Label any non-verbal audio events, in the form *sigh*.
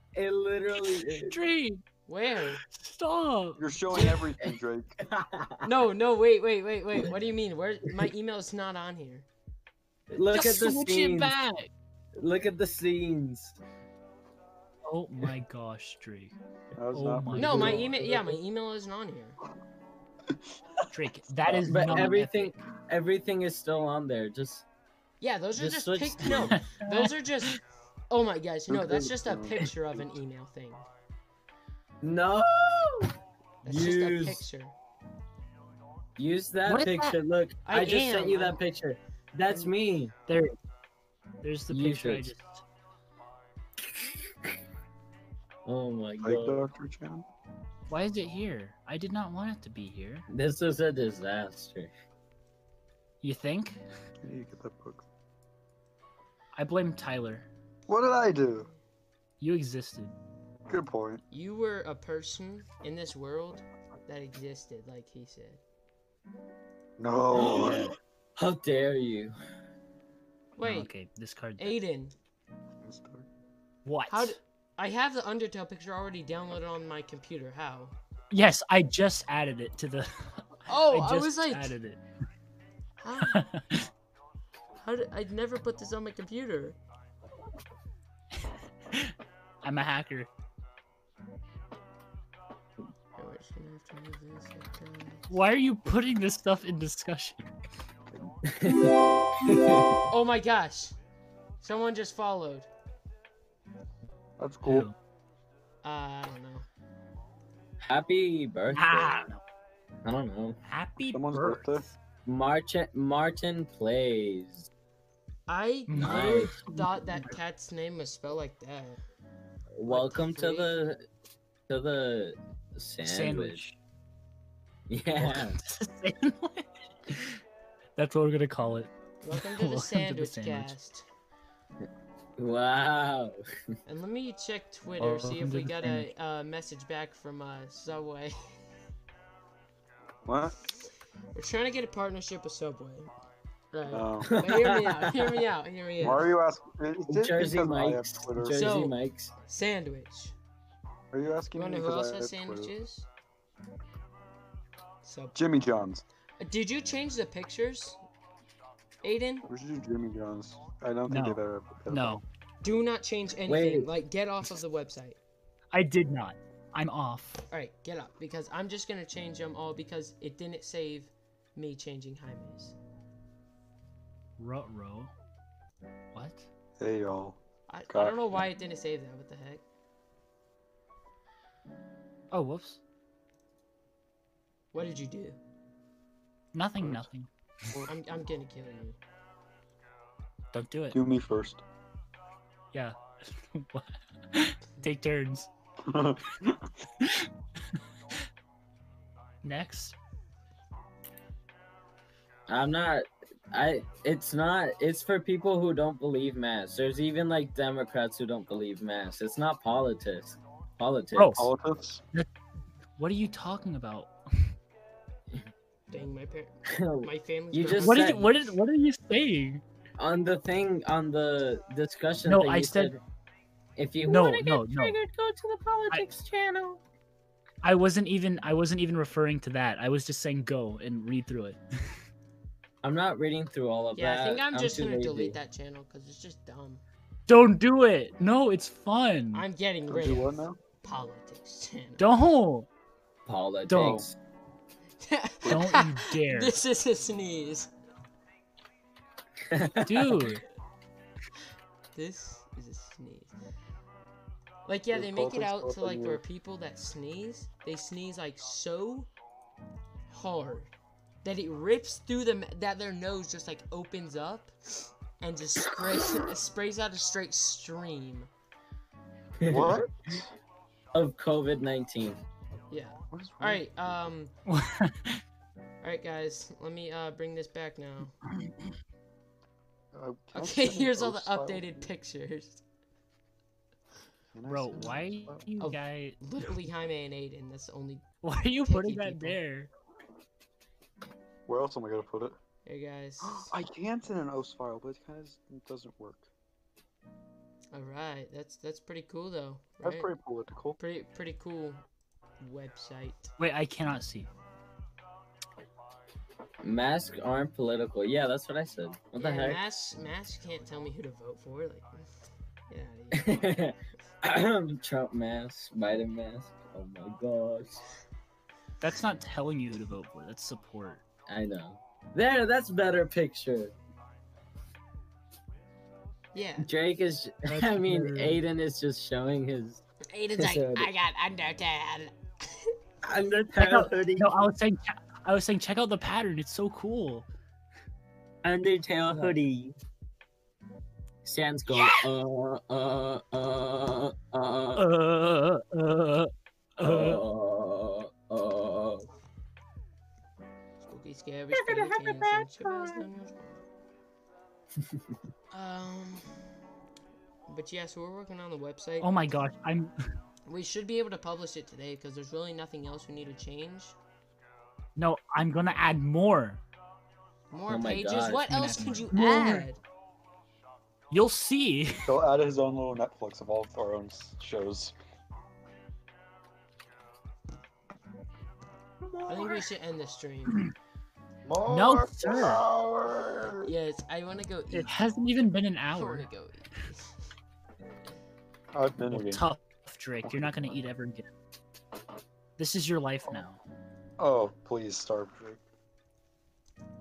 It *laughs* literally is. Dream, Where? stop. You're *laughs* showing everything, Drake. No, no, wait, wait, wait, wait. What do you mean? Where? My email is not on here. *laughs* Look Just at the switch it scenes. back. Look at the scenes. Oh my gosh, Drake. That was Oh not my me. No, my God. email. Yeah, my email isn't on here. Drake, that is but not everything, everything is still on there. Just Yeah, those are just Just switch pic- to- no, those are just. Oh my gosh, no, Okay, that's just a um, picture of an email thing. no. That's Use just a picture. use that What is that? picture. Look, I, I just sent am, you that I'm- picture. That's I'm- me. There, there's the You picture I should. just. Oh my Like god. Dr. Chan. Why is it here? I did not want it to be here. This is a disaster. You think? Hey, you get that book. I blame Tyler. What did I do? You existed. Good point. You were a person in this world that existed, like he said. *laughs* No. How dare you? No, Wait, okay, this card. Aiden, what? how? D- I have the Undertale picture already downloaded on my computer. How? Yes, I just added it to the. *laughs* Oh, I, just was like, added it. *laughs* how? how did I never put this on my computer? I'm a hacker. Oh, we're just gonna have to move this uh, like that. Why are you putting this stuff in discussion? Oh my gosh, someone just followed. That's cool. Ew. Uh, I don't know. Happy birthday. Ah, I don't know. happy Someone's birth. birthday. Martin Martin plays. I literally Nice. thought that cat's name was spelled like that. Welcome to three? the to the sandwich. Sandwich. *laughs* Yeah. Sandwich. *laughs* That's what we're gonna call it. Welcome to *laughs* Welcome to the the sandwich, sandwich. cast. Wow. And let me check Twitter, see Oh, Welcome if to we the got a sandwich. uh, message back from uh, Subway. *laughs* What? We're trying to get a partnership with Subway. Right. *laughs* No. But hear me out, hear me out, hear *laughs* me Why out. Um, are you asking? Is it Jersey because I have Mike's. Twitter? Jersey So- Mike's. Sandwich. Are you You asking me wanna know who because else I has have Twitter? sandwiches? Sub. Uh, Jimmy John's. Did you change the pictures? Aiden, We should do Jimmy John's. I don't think No. they've ever. ever- No, do not change anything. Wait. Like, get off of the website. I did not. I'm off. All right, get up because I'm just gonna change them all because it didn't save me changing Jaime's. Ruh row. What? Hey y'all. I, I Gotcha. don't know why it didn't save that. What the heck? Oh, whoops. What did you do? Nothing. Nothing. I'm, I'm gonna kill you. Don't do it. Do me first. Yeah. *laughs* What? Take turns. Next. I'm not. I. It's not. It's for people who don't believe mass. There's even like Democrats who don't believe mass. It's not politics. Politics. Oh. Politics? What are you talking about? Dang, my par- Oh. my family. You just What said- did what did what are you saying? *laughs* on the thing on the discussion. No, thing, I you said- If you No, wanna get no, no. triggered, go to the politics channel. I wasn't even I wasn't even referring to that. I was just saying go and read through it. *laughs* I'm not reading through all of that. yeah, I think I'm, just too gonna lazy. delete that channel because it's just dumb. Don't do it. No, it's fun. I'm getting Don't rid do of what *laughs* now? politics channel. Don't. Politics. *laughs* Don't you dare. This is a sneeze. *laughs* Dude. This is a sneeze. Like yeah, Dude, they make it politics out both to on like you. where people that sneeze, they sneeze like so hard that it rips through them that their nose just like opens up and just sprays sprays out a straight stream. What? *laughs* of COVID nineteen. Yeah. What is wrong All with right. you? Um. All right, guys. Let me uh bring this back now. Uh, can I Okay, sit and here's all go the silent? updated pictures. *laughs* Can I Bro, sit and go why silent? you Oh. guys Literally Jaime and Aiden. That's the only. why are you Picky putting *laughs* that people. there? Where else am I gonna *gasps* put it? Hey guys. *gasps* I can send an OS file, but it kind of doesn't work. All right. That's that's pretty cool though. That's right? pretty political. pretty pretty cool website. Wait, I cannot see. Masks aren't political. Yeah, that's what I said. What yeah, the heck? Mass Mass can't tell me who to vote for. Like, *laughs* get outta here. *laughs* Trump mask, Biden mask. Oh my gosh. That's not telling you who to vote for. That's support. I know. There, that's better picture. Yeah. Drake is. *laughs* That's I mean, better. Aiden is just showing his. Aiden's like, Said- I got Undertale. I'm the Check out- hoodie. No, I was saying I was saying check out the pattern. It's so cool. Yeah. Undertale hoodie. Sans go. Uh, uh, uh, Uh, uh, uh, Oh. uh. uh, uh. Spooky, scary, You're gonna spooky, have a can't see bad shit else down your- *laughs* Um. But yeah, so we're working on the website. Oh my gosh, I'm We should be able to publish it today because there's really nothing else we need to change. no, I'm gonna add more. More Oh my pages. gosh, What I'm else adding could you more. add? You'll see. *laughs* He'll add his own little Netflix of all of our own s- shows. I think we should end the stream. No, sir. power! yes, I want to go eat. It hasn't even been an I want hour. to go eat. *laughs* I've been Well, again. tough, Drake. You're not gonna eat ever again. This is your life now. Oh, please, Star Trek.